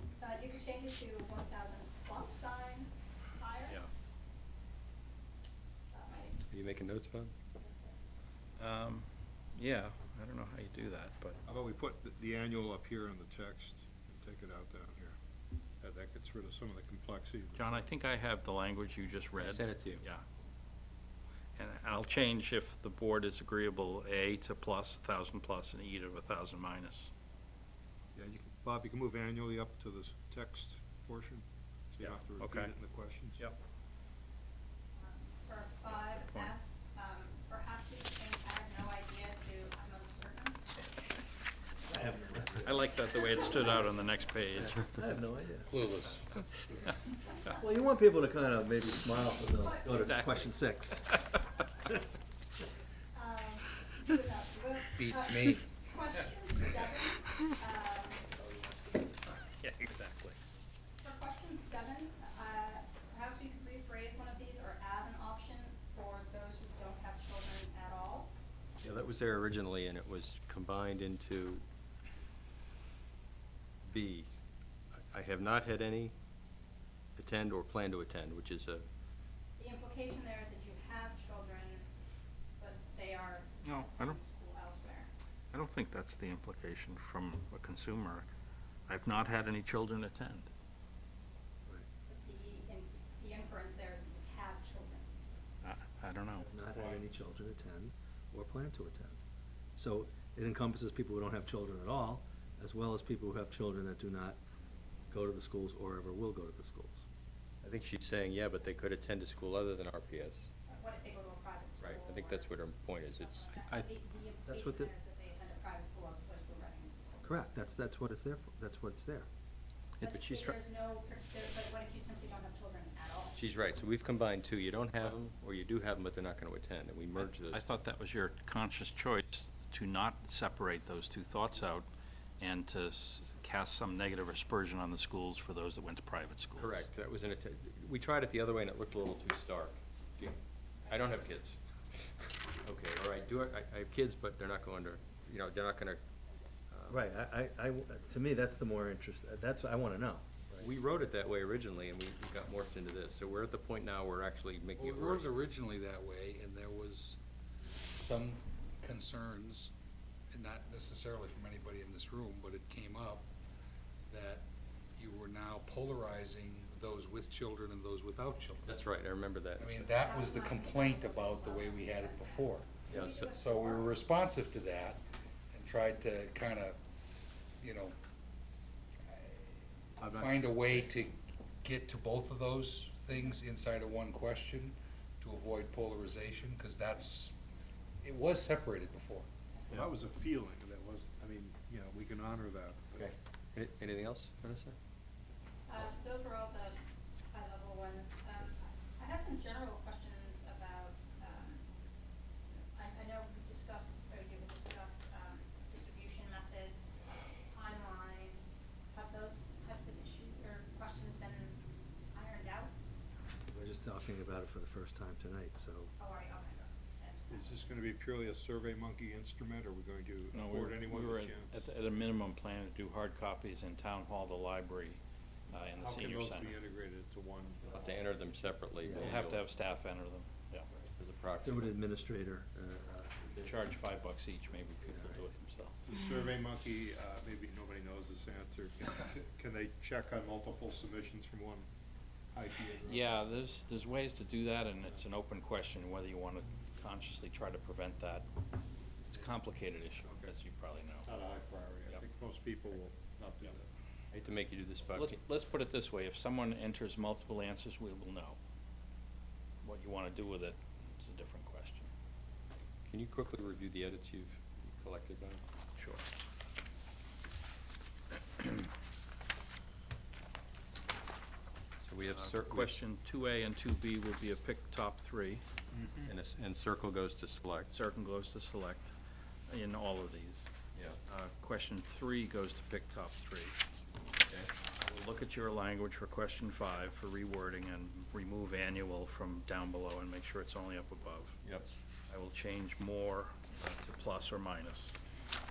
Uh, you could change it to one thousand plus sign higher. Yeah. That might- Are you making notes, Bob? Um, yeah, I don't know how you do that, but, How about we put the- the annual up here in the text and take it out down here? That, that gets rid of some of the complexity. that's- John, I think I have the language you just read. sent it to you. Yeah. And I'll change if the board is agreeable, A to plus, a thousand plus, and E to a thousand minus. Yeah, you can, Bob, you can move annually up to this text portion, so you Yeah, don't have to repeat okay. it in the questions. um, For five Good point. F, um, perhaps we could change, I have no idea to, I'm uncertain. I like that, the way it stood out on the next page. I have no idea. Clueless. Well, you want people to kind of maybe smile when they go to Exactly. question six. Um, without- with- Beats uh, me. Question seven, um, Yeah, exactly. For question seven, uh, perhaps we could rephrase one of these or add an option for those who don't have children at all. Yeah, that was there originally, and it was combined into B. I I have not had any attend or plan to attend, which is a, The implication there is that you have children, but they are No, I attending don't- school elsewhere. I don't think that's the implication from a consumer. I've not had any children attend. But The, in- the inference there is that you have children. I, I don't know. Not have any children attend or plan to attend. So it encompasses people who don't have children at all, as well as people who have children that do not go to the schools or ever will go to the schools. I think she's saying, yeah, but they could attend a school other than RPS. Uh, What if they go to a private school? Right, I think that's or what her point is, something like it's, that? I- So the- the That's what implication the- there is that they attend a private school as opposed to a regular school. Correct, that's, that's what it's there for, that's what it's there. Yeah, but she's try- There's no, per- there- but what if you simply don't have children at all? she's right, so we've combined two, you don't have them, or you do have them, but they're not gonna attend, and we merged those. I thought that was your conscious choice to not separate those two thoughts out and to s- cast some negative aspersion on the schools for those that went to private schools. Correct, that was an, atten- we tried it the other way and it looked a little too stark. Do you- I don't have kids. Okay, all right, do I, I- I have kids, but they're not going to, you know, they're not gonna. um, Uh, Right, I, I- I w- to me, that's the more interest, that's what I want to know. We wrote it that way originally and we we got morphed into this, so we're at the point now where we're actually making Well, it we wrote worse. it originally that way, and there was some concerns, and not necessarily from anybody in this room, but it came up that you were now polarizing those with children and those without children. That's right, I remember that. I mean, that was the complaint about the way we had it before. Yeah, so- So we were responsive to that and tried to kind of, you know, I'm not find a way to get to both of those things inside of one question to avoid polarization, because that's, it was separated before. Well, That was a feeling, that was, I mean, you know, we can honor that. but- Okay. Any- Anything else, Vanessa? Uh, those were all the high-level ones. Um, I had some general questions about, um, I, I know we discussed, or you would discuss, um, distribution methods, timeline. Have those types of issues or questions been ironed out? We're just talking about it for the first time tonight, so. How Oh, are you on Is this gonna be purely a survey monkey instrument, or are we going to No, we afford were- anyone we the were chance? At, at a minimum, planning to do hard copies in town hall, the library, uh, and the senior How center. can those be integrated into one? We'll Have to enter them separately. Yeah. We'll but have to you'll- have staff enter them, yeah. As a proxy. Through an administrator. uh, uh, Charge five bucks each, maybe people do it themselves. The survey monkey, uh, maybe nobody knows this answer, Can- can they check on multiple submissions from one IP address? Yeah, there's, there's ways to do that, and it's an open question whether you want to consciously try to prevent that. It's a complicated issue, Okay. Uh, as you probably know. Not a high priority, I Yep. think most people will not do that. I Hate to make you do this, but Let's, let's put it this way, if someone enters multiple answers, we will know. What you want to do with it is a different question. can you quickly review the edits you've collected now? Sure. So we have Uh, cer- Question two A and two B will be a pick top three. And, a s- and circle goes to select. Certain goes to select in all of these. Yeah. Uh, Question three goes to pick top three. I will Look at your language for question five for rewording and remove annual from down below and make sure it's only up above. Yep. I will change more uh, to plus or minus